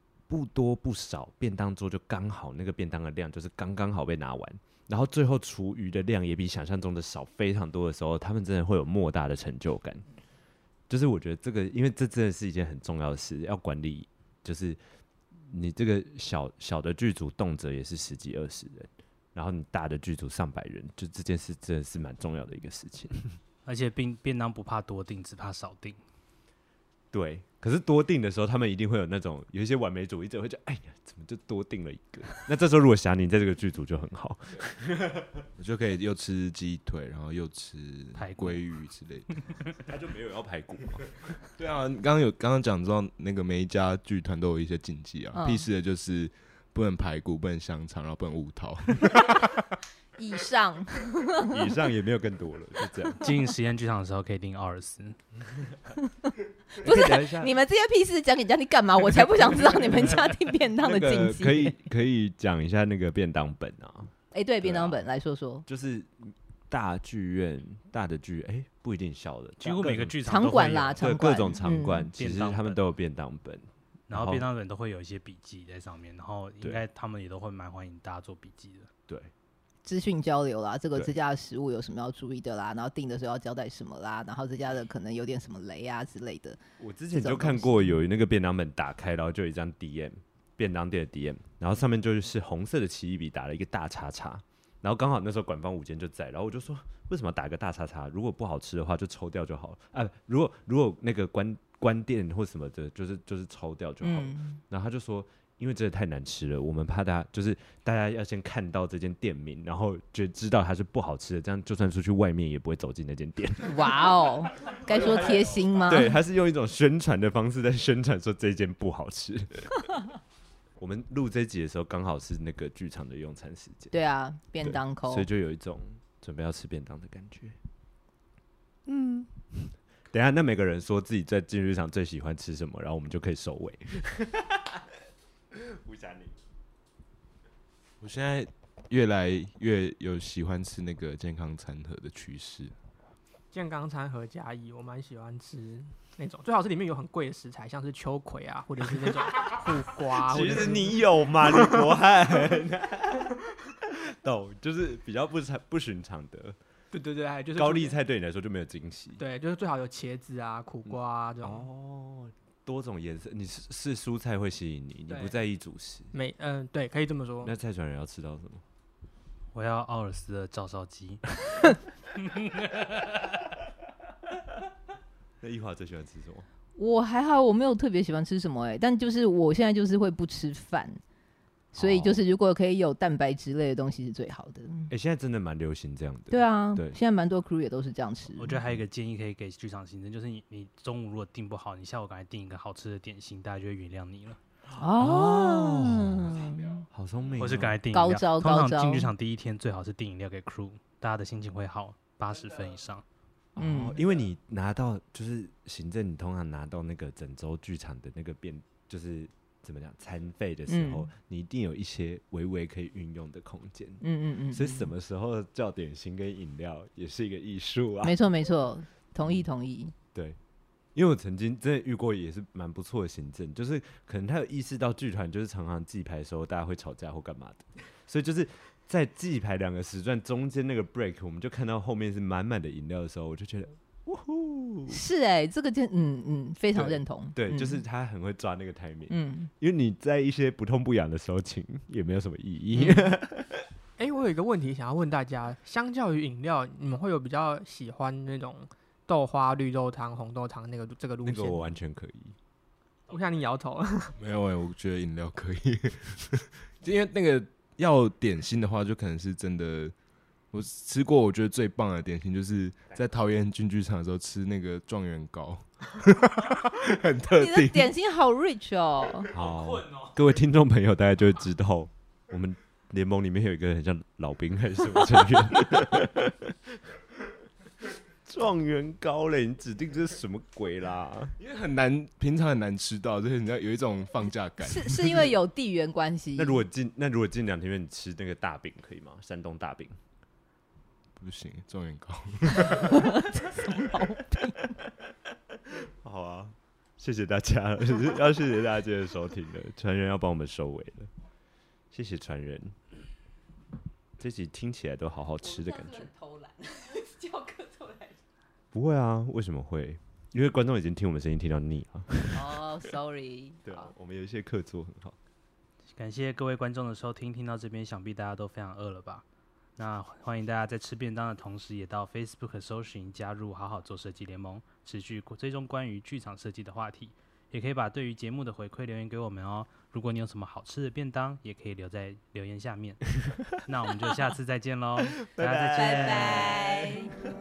不多不少，便当桌就刚好那个便当的量就是刚刚好被拿完，然后最后厨余的量也比想象中的少非常多的时候，他们真的会有莫大的成就感。就是我觉得这个，因为这真的是一件很重要的事，要管理，就是你这个小小的剧组动辄也是十几二十人，然后你大的剧组上百人，就这件事真的是蛮重要的一个事情。而且便便当不怕多订，只怕少订。 对，可是多订的时候，他们一定会有那种有一些完美主义者会觉得，哎呀，怎么就多订了一个？ 那这时候如果霞宁在这个剧组就很好，我就可以又吃鸡腿，然后又吃排骨鲑鱼之类的。他就没有要 排骨嘛。 对啊，刚刚有刚刚讲到那个每一家剧团都有一些禁忌啊，嗯屁事的就是不能排骨，不能香肠，然后不能五套。以上以上也没有更多了，就这样。经营实验剧场的时候可以订奥尔斯，不是可以聊一下你们这些屁事讲给人家听干嘛？我才不想知道你 们家订便当的那禁个忌。可以可以讲一下那个便当本啊，哎，对，便对啊当本来说说，就是大剧院大的剧，哎、不一定小的，几乎每个剧场场都会馆有啦，对场各馆种场嗯馆、其实便当他们本都有便当本。然然后后便当人都会有一些笔记在上面，然后应对该他们也都会蛮欢迎大家做笔记的。对，资讯交流啦，这个对这家的食物有什么要注意的啦，然后订的时候要交代什么啦，然后这家的可能有点什么雷啊之类的。我之前这就种看东西过有那个便当本打开，然后就有一张 DM 便当店的 DM，然后上面就是红色的奇异笔打了一个大叉叉，然后刚好那时候管方午间就在，然后我就说为什么打个大叉叉？如果不好吃的话就抽掉就好了啊！如果如果那个关关店或什么的，就是就是抽掉就好了。嗯，然后他就说，因为真的太难吃了，我们怕大家就是大家要先看到这间店名，然后就知道它是不好吃的，这样就算出去外面也不会走进那间店。哇哦，该说贴心吗？ 对，，他是用一种宣传的方式在宣传说这间不好吃。 我们录这集的时候刚好是那个剧场的用餐时间，对啊，便对当抠所以。就有一种准备要吃便当的感觉。嗯， 等一下，那每个人说自己在进剧场最喜欢吃什么，然后我们就可以收尾。吴霞宁， 我现在越来越有喜欢吃那个健康餐盒的趋势。健康餐和加一，我蛮喜欢吃那种，最好是里面有很贵的食材，像是秋葵啊，或者是 那种苦瓜啊，或其者实是你有嘛， 李国汉。 懂，就是比较不常不寻常的对对对，还有就是高丽，菜，对你来说就没有惊喜。对，就是最好有茄子啊、苦瓜啊这种。哦，多种颜色，你是是蔬菜会吸引你，你不对在意主食。没，嗯，对，可以这么说那。蔡传人要吃到什么？我要奥尔斯的照烧鸡，那一华最喜欢吃什么？我还好，我没有特别喜欢吃什么哎、但就是我现在就是会不吃饭，所哦以就是如果可以有蛋白质类的东西是最好的。哎、现在真的蛮流行这样的。对，啊，对现在蛮多 crew 也都是这样吃。我觉得还有一个建议可以给剧场行政，就是你你中午如果订不好，你下午赶快订一个好吃的点心，大家就会原谅你了。啊哦，好聪明、哦。或是赶快订饮高料招高通常招进剧场第一天最好是订饮料给 crew，大家的心情会好八十分以上。哦嗯，因为你拿到就是行政，你通常拿到那个整周剧场的那个变，就是怎么讲餐费的时候，嗯你一定有一些微微可以运用的空间。嗯嗯嗯，所以什么？么时候叫点心跟饮料也是一个艺术啊。没错没错，同意同意。对，因为我曾经真的遇过也是蛮不错的行政，就是可能他有意识到剧团就是常常记牌的时候大家会吵架或干嘛的，所以就是在记牌两个时段中间那个 break，我们就看到后面是满满的饮料的时候，我就觉得。呜呼！是哎、这个就嗯嗯非常对认同。对，嗯就是他很会抓那个 timing，、嗯，因为你在一些不痛不痒的时候请也没有什么意义。 哎、我有一个问题想要问大家，相较于饮料，你们会有比较喜欢那种豆花、绿豆汤、红豆汤那个这个路那线？个我完全可以。我看你摇头，没有哎、我觉得饮料可以， 就因为那个要点心的话，就可能是真的。我吃过，我觉得最棒的点心就是在桃园进剧场的时候吃那个状元糕，很特你的定。点心好 rich 哦，好，各位听众朋友，大家就会知道，我们联盟里面有一个很像老兵还是什么成员， 状元高嘞，你指定这是什么鬼啦？因为很难，平常很难吃到，就是你知道有一种放假感。是是因为有地缘关系。那如果近那如果近两天你吃那个大饼可以吗？山东大饼，不行，状元糕，什么毛病？好啊，谢谢大家，要谢谢大家今天的收听了，传人要帮我们收尾了，谢谢传人。这集听起来都好好吃的感觉。 偷懒，教课偷懒。不会啊，为什么会？因为观众已经听我们声音听到腻了。哦，sorry。对啊好，我们有一些客座很好。感谢各位观众的收听，听到这边，想必大家都非常饿了吧？那欢迎大家在吃便当的同时，也到 Facebook 搜寻加入“好好做设计联盟”，持续追踪关于剧场设计的话题。也可以把对于节目的回馈留言给我们哦。如果你有什么好吃的便当，也可以留在留言下面。那我们就下次再见喽，大家再见。